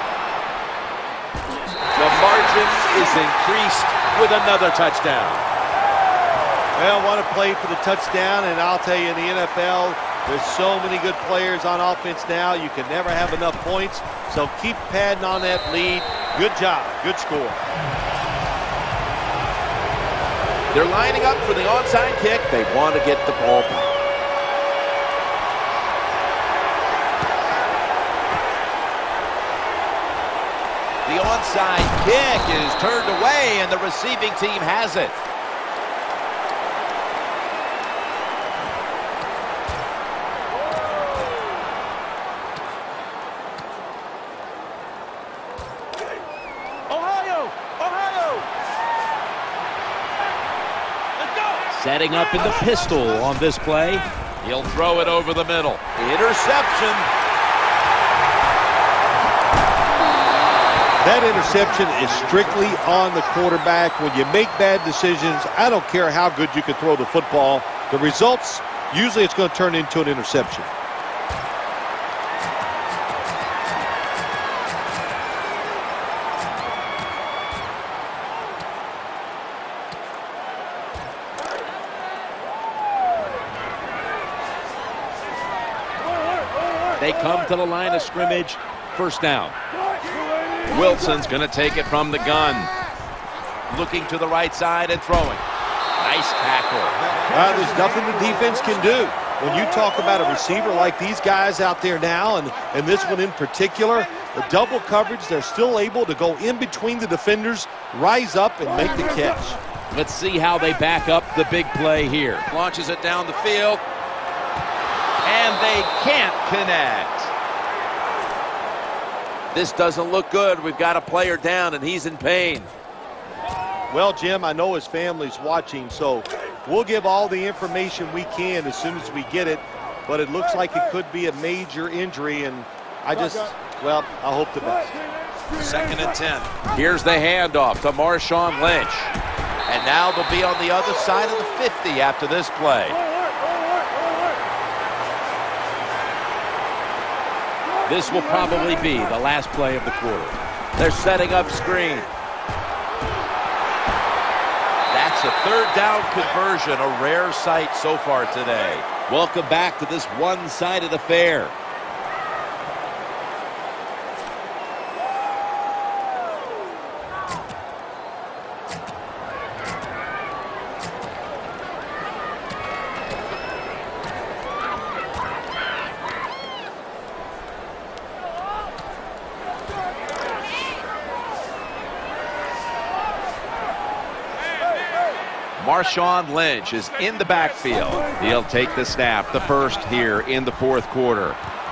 The margin is increased with another touchdown. Well, want to play for the touchdown, and I'll tell you, in the NFL, there's so many good players on offense now, you can never have enough points. So keep padding on that lead. Good job. Good score. They're lining up for the onside kick. They want to get the ball back. The onside kick is turned away, and the receiving team has it. Ohio! Ohio! Let's go! Setting up in the pistol on this play. He'll throw it over the middle. Interception. That interception is strictly on the quarterback. When you make bad decisions, I don't care how good you can throw the football. The results, usually it's going to turn into an interception. They come to the line of scrimmage. First down. Wilson's going to take it from the gun. Looking to the right side and throwing. Nice tackle. Uh, there's nothing the defense can do. When you talk about a receiver like these guys out there now, and, and this one in particular, the double coverage, they're still able to go in between the defenders, rise up, and make the catch. Let's see how they back up the big play here. Launches it down the field. And they can't connect. This doesn't look good. We've got a player down, and he's in pain. Well, Jim, I know his family's watching, so we'll give all the information we can as soon as we get it. But it looks like it could be a major injury, and I just, well, I hope the best. Second and 10. Here's the handoff to Marshawn Lynch. And now they'll be on the other side of the 50 after this play. This will probably be the last play of the quarter. They're setting up screen. That's a third down conversion, a rare sight so far today. Welcome back to this one-sided affair. Marshawn Lynch is in the backfield. He'll take the snap, the first here in the fourth quarter.